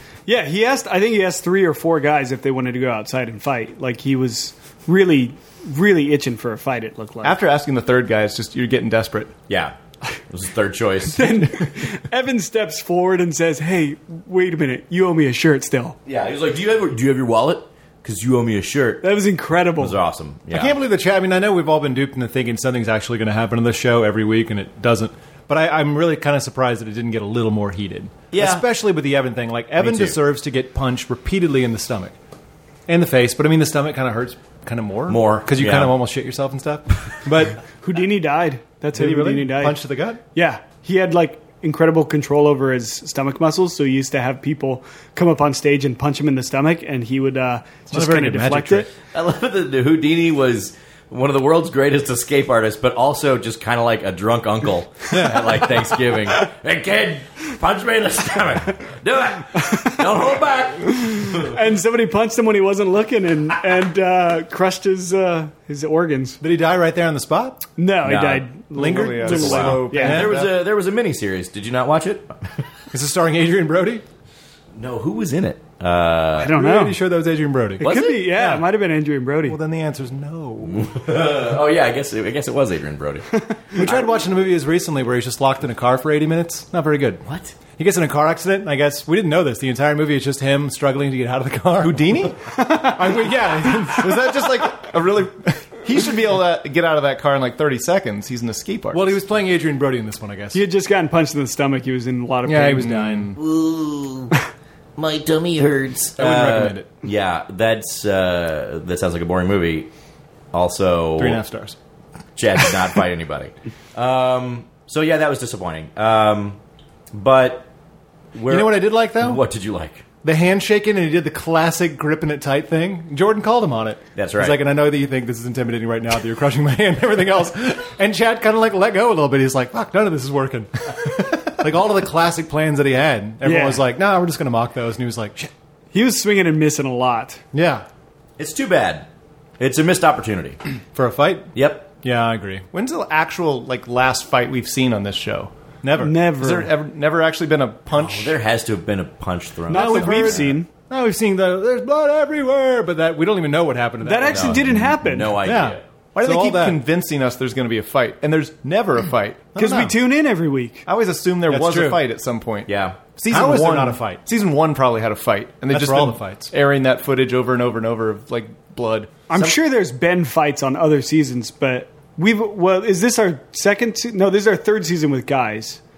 Yeah, he asked. I think he asked three or four guys if they wanted to go outside and fight. Like he was really, really itching for a fight. It looked like. After asking the third guy, it's just you're getting desperate. Yeah, it was his third choice. Evan steps forward and says, "Hey, wait a minute. You owe me a shirt still." yeah, he was like, "Do you have do you have your wallet? Because you owe me a shirt." That That was incredible. was awesome. Yeah. I can't believe the chat. I mean, I know we've all been duped into thinking something's actually going to happen on the show every week, and it doesn't. But I, I'm really kind of surprised that it didn't get a little more heated. Yeah. Especially with the Evan thing. Like, Evan too. deserves to get punched repeatedly in the stomach and the face, but I mean, the stomach kind of hurts kind of more. More, Because you yeah. kind of almost shit yourself and stuff. But Houdini died. That's how did he Houdini really died. punch to the gut? Yeah, he had like incredible control over his stomach muscles. So he used to have people come up on stage and punch him in the stomach, and he would uh, not a just very kind of good magic deflect trick. it. I love that the Houdini was one of the world's greatest escape artists, but also just kind of like a drunk uncle at like Thanksgiving. hey kid, punch me in the stomach. Do it. Don't hold back. And somebody punched him when he wasn't looking, and and uh, crushed his uh, his organs. Did he die right there on the spot? No, he No. died. Lingered? Literally, uh, Took a slow while. pan. Yeah. There was a there was a mini series. Did you not watch it? Is this starring Adrian Brody? No, who was in it? I don't I'm know. pretty sure that was Adrian Brody. Was Could it? be, yeah, Yeah. It might have been Andrew and Brody. Well, then the answer's no. Oh yeah, I guess it, I guess it was Adrian Brody. We tried watching a movie as recently where he's just locked in a car for 80 minutes. Not very good. What? He gets in a car accident. and I guess we didn't know this. The entire movie is just him struggling to get out of the car. Houdini? I mean, yeah. Was that just like a really? He should be able to get out of that car in like 30 seconds. He's an escape artist. Well, he was playing Adrian Brody in this one, I guess. he had just gotten punched in the stomach. He was in a lot of pain. yeah, he was dying. Ooh, my tummy hurts. I wouldn't Uh, recommend it. Yeah, that's uh, that sounds like a boring movie. Also, Three and a half stars. Chad did not fight anybody. Um, so yeah, that was disappointing. Um, but where, You know what I did like though? What did you like? The handshaking and he did the classic gripping it tight thing. Jordan called him on it. That's He's right. like, and I know that you think this is intimidating right now, that you're crushing my hand and everything else. And Chad kind of like let go a little bit. He's like, fuck, none of this is working. like all of the classic plans that he had. Everyone Yeah. was like, nah, we're just going to mock those. And he was like, shit. He was swinging and missing a lot. Yeah. It's too bad. It's a missed opportunity. For a fight? yep. Yeah, I agree. When's the actual like last fight we've seen on this show? Never. Never. Has there ever never actually been a punch? Oh, There has to have been a punch thrown. Not what we've somewhere. seen. Now we've seen the there's blood everywhere, but that we don't even know what happened to that. That actually didn't happen. No yeah. idea. Why do So they all keep that- convincing us there's going to be a fight? And there's never a fight. Because we tune in every week. I always assume there That's was true. a fight at some point. Yeah. Season How is there one, not a fight? Season one probably had a fight, and they That's just where all been the fights. airing that footage over and over and over of like blood. I'm sure there's been fights on other seasons, but we've well, is this our second? Se- no, this is our third season with guys.